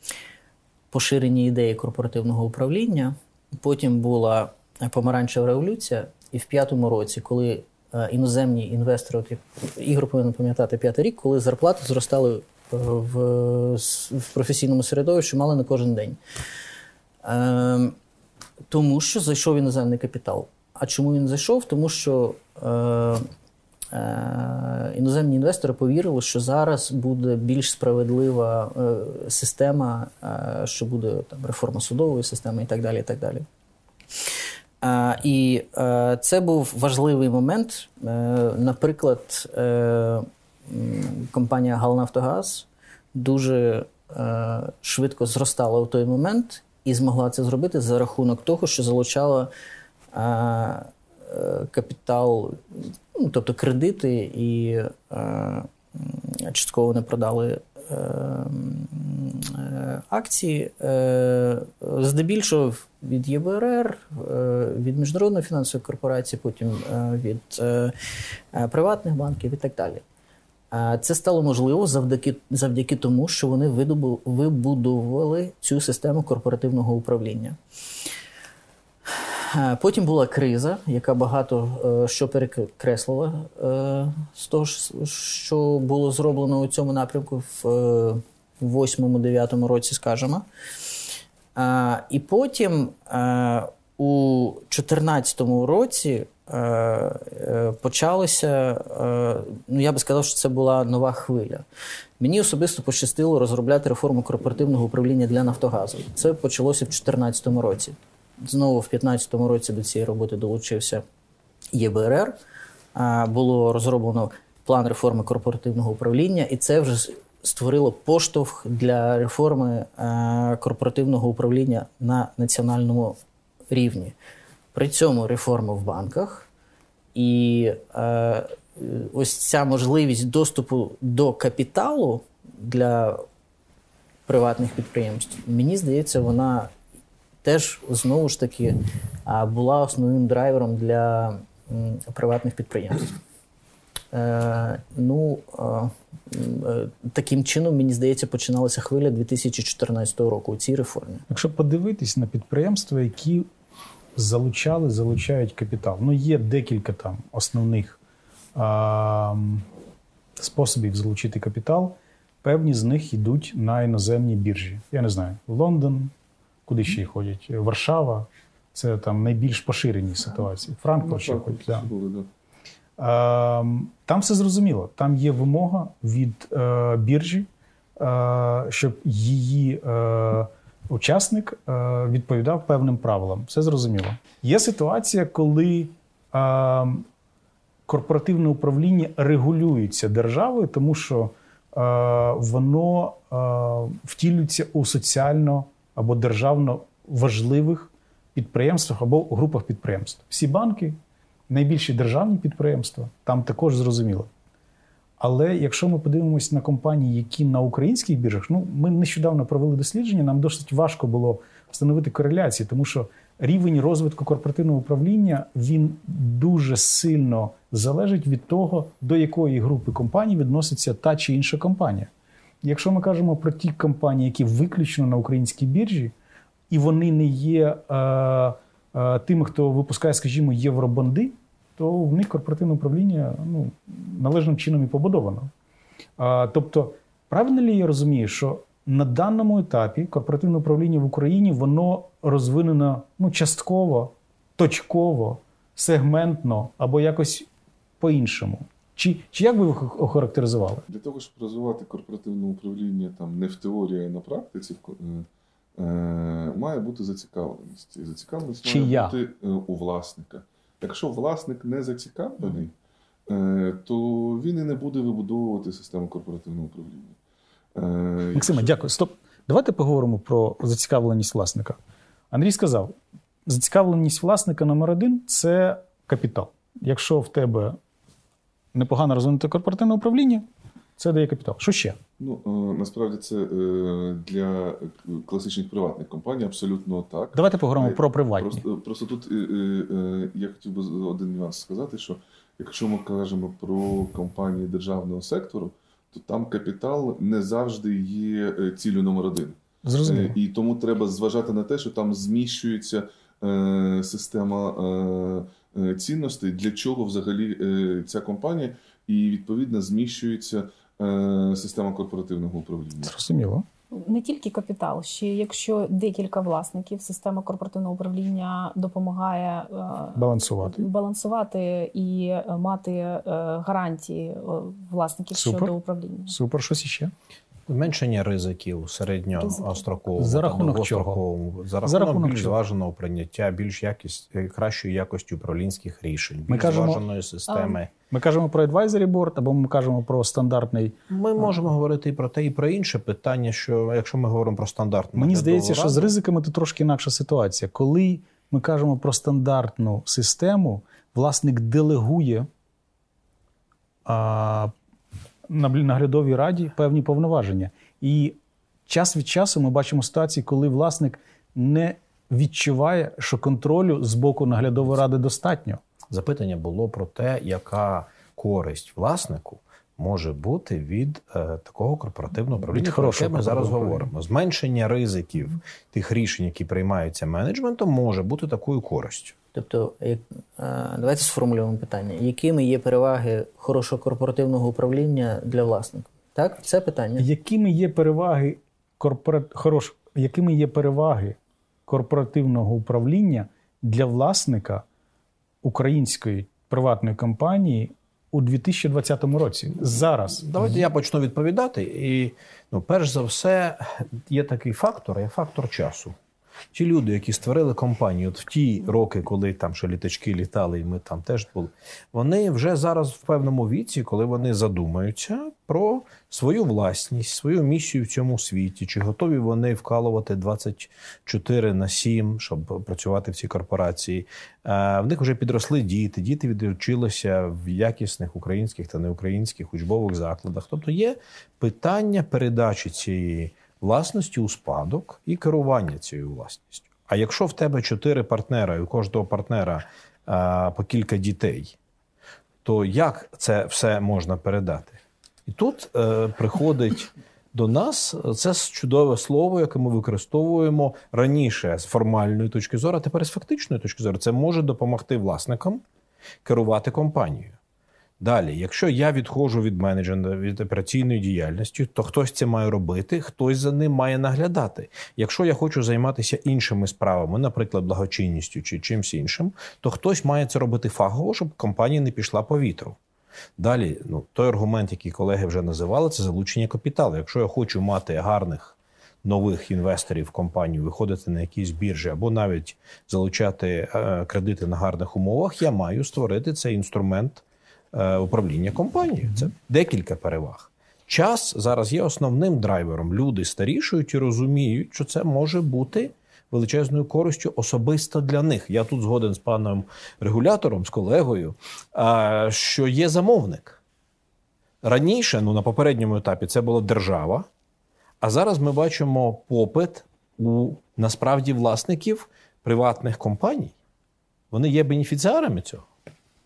поширенні ідеї корпоративного управління, потім була помаранчева революція, і в п'ятому році, коли е, іноземні інвестори, Ігор повинен пам'ятати п'ятий рік, коли зарплати зростали в, в професійному середовищі мали на кожен день. Ем, тому що зайшов іноземний капітал. А чому він зайшов? Тому що е, е, іноземні інвестори повірили, що зараз буде більш справедлива е, система, е, що буде там реформа судової системи і так далі. І так далі. І е, це був важливий момент. Е, наприклад, е, компанія Галнафтогаз дуже швидко зростала в той момент і змогла це зробити за рахунок того, що залучала капітал, ну, тобто кредити, і частково не продали. Е, е, акції здебільшого від ЄБРР, від Міжнародної фінансової корпорації, потім від приватних банків і так далі. Це стало можливо завдяки завдяки тому, що вони вибудували цю систему корпоративного управління. Потім була криза, яка багато е, що перекреслила е, з того, що було зроблено у цьому напрямку в 8-9 е, році, скажімо. І потім у 2014 році Е, е, почалося, е, ну я би сказав, що це була нова хвиля. Мені особисто пощастило розробляти реформу корпоративного управління для Нафтогазу. Це почалося в 2014 році. Знову в 2015 році до цієї роботи долучився ЄБРР. Було розроблено план реформи корпоративного управління, і це вже створило поштовх для реформи корпоративного управління на національному рівні. При цьому реформа в банках і ось ця можливість доступу до капіталу для приватних підприємств, мені здається, вона теж знову ж таки була основним драйвером для приватних підприємств. Е, Ну, е, таким чином, мені здається, починалася хвиля 2014 року у цій реформі. Якщо подивитись на підприємства, які залучали, залучають капітал. Ну, є декілька там основних а, способів залучити капітал. Певні з них йдуть на іноземні біржі. Я не знаю, Лондон, куди ще ходять? Варшава. Це там найбільш поширені ситуації. Франкфурт ще ходять. Да. Там все зрозуміло. Там є вимога від е, біржі, е, щоб її. Е, учасник е, відповідав певним правилам. Все зрозуміло. Є ситуація, коли е, корпоративне управління регулюється державою, тому що е, воно втілюється у соціально або державно важливих підприємствах або групах підприємств. Всі банки найбільші державні підприємства, там також зрозуміло. Але якщо ми подивимося на компанії, які на українських біржах, ну ми нещодавно провели дослідження, нам досить важко було встановити кореляції, тому що рівень розвитку корпоративного управління він дуже сильно залежить від того, до якої групи компаній відноситься та чи інша компанія. Якщо ми кажемо про ті компанії, які виключно на українській біржі, і вони не є е, е, тими, хто випускає, скажімо, євробонди, то в них корпоративне управління ну, належним чином і побудовано. А, Тобто, правильно ли я розумію, що на даному етапі корпоративне управління в Україні воно розвинено ну, частково, точково, сегментно або якось по-іншому? Чи чи як би ви охарактеризували? Для того, щоб розвивати корпоративне управління там не в теорії, а на практиці, е, е, має бути зацікавленість. І зацікавленість Чия? має бути е, у власника. Якщо власник не зацікавлений, е, то він і не буде вибудовувати систему корпоративного управління. Е, Максиме, якщо... дякую. Стоп. Давайте поговоримо про зацікавленість власника. Андрій сказав: зацікавленість власника номер один це капітал. Якщо в тебе непогано розвинуте корпоративне управління, це дає капітал. Що ще? Ну е, насправді це е, для класичних приватних компаній абсолютно так. Давайте поговоримо про приватні. Просто просто тут я хотів би один нюанс сказати: що якщо ми кажемо про компанії державного сектору, то там капітал не завжди є цілю номер один. Зрозуміло. І тому треба зважати на те, що там зміщується система цінностей, для чого взагалі ця компанія, і відповідно зміщується. Е, система корпоративного управління. Зрозуміло. Не тільки капітал, ще якщо декілька власників, система корпоративного управління допомагає е, балансувати балансувати і мати гарантії власників Супер. щодо управління. Супер, щось іще. Зменшення ризиків середньострокового за рахунок чого? за рахунок, за рахунок більш зваженого прийняття, більш якість кращої якості управлінських рішень, більш ми кажемо, зваженої системи. Ми кажемо про advisory board, або ми кажемо про стандартний. Ми можемо говорити і про те, і про інше питання. Що якщо ми говоримо про стандартну мені здається, що з ризиками тут трошки інакша ситуація. Коли ми кажемо про стандартну систему, власник делегує. А, на наглядовій раді певні повноваження. І час від часу ми бачимо ситуації, коли власник не відчуває, що контролю з боку наглядової ради достатньо. Запитання було про те, яка користь власнику може бути від е, такого корпоративного управління, про яке ми зараз говоримо. Зменшення ризиків тих рішень, які приймаються менеджментом, може бути такою користю. Тобто, як, давайте сформулюємо питання, якими є переваги хорошого корпоративного управління для власника? Так, це питання. Якими є переваги корпора... Хорош... якими є переваги корпоративного управління для власника української приватної компанії у 2020 році? Зараз давайте я почну відповідати. І ну, перш за все, є такий фактор, є фактор часу. Ті люди, які створили компанію, от в ті роки, коли там ще літачки літали, і ми там теж були, вони вже зараз в певному віці, коли вони задумаються про свою власність, свою місію в цьому світі, чи готові вони вкалувати 24 на 7, щоб працювати в цій корпорації. В них вже підросли діти, діти відучилися в якісних українських та неукраїнських учбових закладах. Тобто є питання передачі цієї власності у спадок і керування цією власністю. А якщо в тебе чотири партнера, і у кожного партнера а, по кілька дітей, то як це все можна передати? І тут е, приходить до нас це чудове слово, яке ми використовуємо раніше з формальної точки зору, а тепер з фактичної точки зору. Це може допомогти власникам керувати компанією. Далі, якщо я відходжу від менеджменту, від операційної діяльності, то хтось це має робити, хтось за ним має наглядати. Якщо я хочу займатися іншими справами, наприклад, благочинністю чи чимось іншим, то хтось має це робити фахово, щоб компанія не пішла по вітру. Далі, ну той аргумент, який колеги вже називали, це залучення капіталу. Якщо я хочу мати гарних нових інвесторів в компанію, виходити на якісь біржі або навіть залучати е, кредити на гарних умовах, я маю створити цей інструмент. Е, управління компанією. Це декілька переваг. Час зараз є основним драйвером. Люди старішують і розуміють, що це може бути величезною користю особисто для них. Я тут згоден з паном регулятором, з колегою, що є замовник. Раніше, ну на попередньому етапі, це була держава, а зараз ми бачимо попит у насправді власників приватних компаній. Вони є бенефіціарами цього.